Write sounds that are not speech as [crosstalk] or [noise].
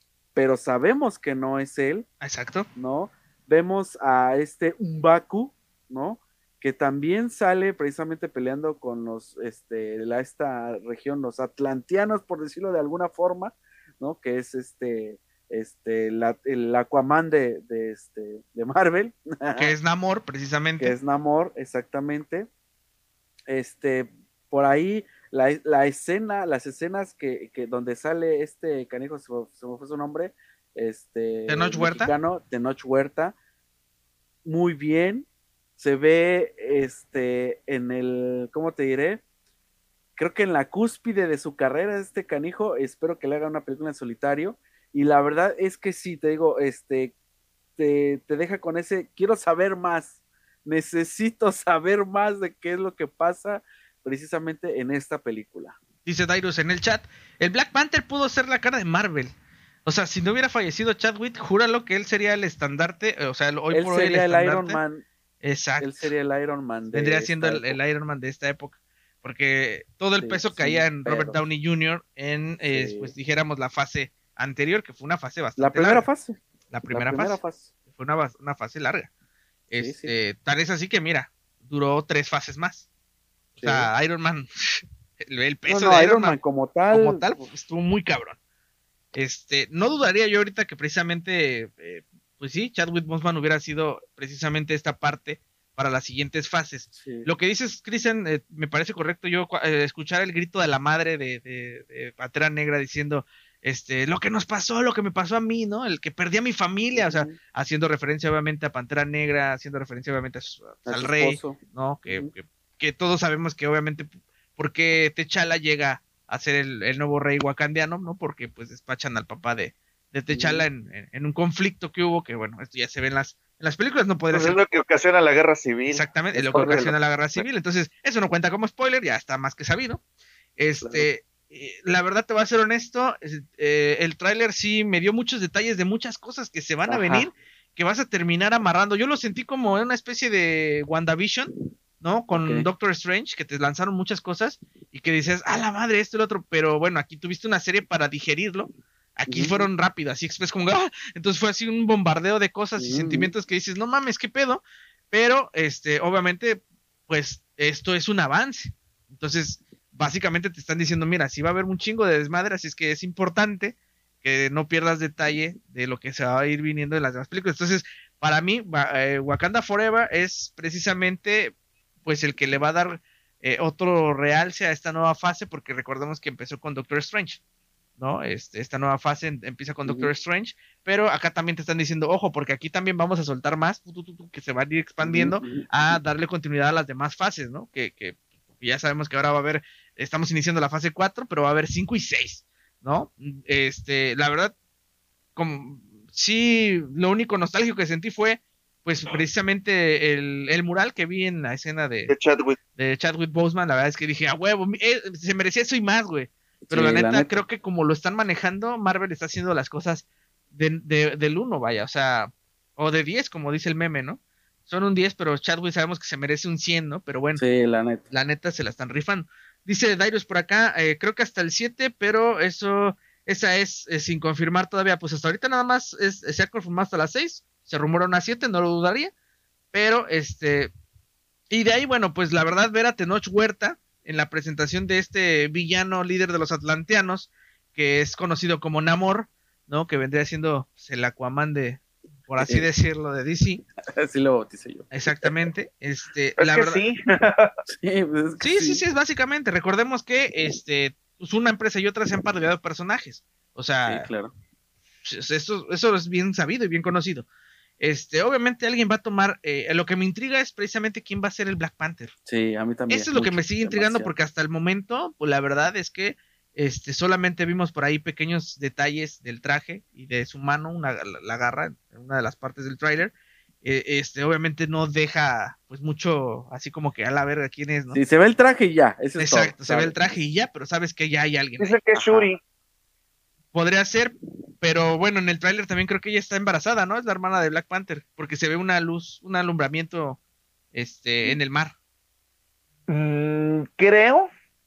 pero sabemos que no es él. Exacto. ¿No? Vemos a este Umbaku, ¿no? Que también sale precisamente peleando con los, este, la, esta región, los atlanteanos, por decirlo de alguna forma, ¿no? Que es este, este, el Aquaman de, de, este, de Marvel. [laughs] Que es Namor, precisamente. Que es Namor, exactamente. Este, por ahí, la, la escena, las escenas que, que, donde sale este canijo, se, me fue su nombre, este. Tenoch Huerta. Tenoch Huerta. Muy bien. Se ve, este, en el, ¿cómo te diré? Creo que en la cúspide de su carrera, este canijo, espero que le haga una película en solitario y la verdad es que sí, te digo, este, te, deja con ese, quiero saber más, necesito saber más de qué es lo que pasa precisamente en esta película. Dice Dairos en el chat, el Black Panther pudo ser la cara de Marvel. O sea, si no hubiera fallecido Chadwick, júralo que él sería el estandarte, o sea, hoy él por hoy el sería el. Iron Man. Exacto. Él sería el Iron Man. De Vendría siendo el, el Iron Man de esta época. Porque todo el Sí, peso caía en Robert. Downey Jr. en, eh, Sí. pues dijéramos, la fase anterior, que fue una fase bastante La primera larga. fase. La primera, la primera fase. fase. Fue una, una fase larga. Sí, Este, Tal es así que, mira, duró tres fases más. O sea, Iron Man, [laughs] el, peso no, de Iron Man como tal. como tal estuvo muy cabrón. Este, no dudaría yo ahorita que precisamente, eh, pues sí, Chadwick Boseman hubiera sido precisamente esta parte para las siguientes fases. sí. Lo que dices, Cristian, eh, me parece correcto yo eh, escuchar el grito de la madre de, de, de Pantera Negra diciendo, este, lo que nos pasó, lo que me pasó a mí, ¿no? El que perdí a mi familia, o sea, haciendo referencia obviamente a Pantera Negra, haciendo referencia obviamente a su- A al rey, esposo. ¿no? Que, Ujú. que, que todos sabemos que obviamente porque T'Challa llega a ser el, el nuevo rey wakandiano, ¿no? Porque pues despachan al papá de, de T'Challa en, en- en un conflicto que hubo, que bueno, esto ya se ve en las, en las películas, no podría Pues es ser lo que ocasiona la guerra civil. exactamente Es lo que ocasiona la guerra civil, entonces eso no cuenta como spoiler, ya está más que sabido. Este, eh, la verdad te voy a ser honesto, es- eh, el tráiler sí me dio muchos detalles de muchas cosas que se van a venir, que vas a terminar amarrando. Yo lo sentí como una especie de WandaVision, ¿no? Con. Doctor Strange, que te lanzaron muchas cosas y que dices, ah, la madre, esto y lo otro, pero bueno, aquí tuviste una serie para digerirlo. Aquí fueron rápido, así express como, ¡ah! entonces fue así un bombardeo de cosas y Ujú. sentimientos que dices, no mames, qué pedo, pero este, obviamente, pues esto es un avance. Entonces, básicamente te están diciendo, mira, si va a haber un chingo de desmadre, así es que es importante que no pierdas detalle de lo que se va a ir viniendo en las demás películas. Entonces, para mí, eh, Wakanda Forever es precisamente pues el que le va a dar eh, otro realce a esta nueva fase, porque recordemos que empezó con Doctor Strange, ¿no? Este, esta nueva fase en- empieza con Doctor. Strange, pero acá también te están diciendo, ojo, porque aquí también vamos a soltar más, tu, tu, tu, tu, que se van a ir expandiendo a darle continuidad a las demás fases, ¿no? Que, que ya sabemos que ahora va a haber, estamos iniciando la fase 4, pero va a haber 5 y 6, ¿no? Este, la verdad, como, sí, lo único nostálgico que sentí fue, pues precisamente el, el mural que vi en la escena de, De Chadwick. de Chadwick Boseman, la verdad es que dije, a huevo, mi- eh, se merecía eso y más, güey. Pero Sí, la, neta, la neta. creo que como lo están manejando, Marvel está haciendo las cosas de, de- del 1, vaya, o sea, o de 10, como dice el meme, ¿no? Son un 10, pero Chadwick sabemos que se merece un 100, ¿no? Pero bueno, Sí, la neta. la neta se la están rifando. Dice Darius por acá, eh, creo que hasta el 7, pero eso, esa es eh, sin confirmar todavía. Pues hasta ahorita nada más es, se ha confirmado hasta las 6. Se rumora una 7, no lo dudaría. Pero este. Y de ahí, bueno, pues la verdad, ver a Tenoch Huerta en la presentación de este villano líder de los Atlanteanos, que es conocido como Namor, ¿no? Que vendría siendo pues, el Aquaman de, por así Sí. decirlo, de DC. Así lo bauticé yo. Exactamente. Este, Es la que verdad, sí. [laughs] Sí, pues es que Sí, sí, sí, es básicamente. Recordemos que este, pues una empresa y otra se han parodiado personajes. O sea, Sí, claro. pues, eso, eso es bien sabido y bien conocido. Este, obviamente alguien va a tomar. eh, lo que me intriga es precisamente quién va a ser el Black Panther. Sí, a mí también. Eso es lo que me sigue intrigando demasiado. porque hasta el momento, pues la verdad es que este, solamente vimos por ahí pequeños detalles del traje y de su mano, una, la, la garra en una de las partes del tráiler. Eh, este, obviamente no deja pues mucho así como que a la verga quién es, ¿no? Sí, se ve el traje y ya. Eso es Exacto, todo, se ve el traje y ya, pero sabes que ya hay alguien. ahí. Dice que es Ajá. Podría ser, pero bueno, en el tráiler también creo que ella está embarazada, ¿no? Es la hermana de Black Panther, porque se ve una luz, un alumbramiento este, en el mar. Mm, creo.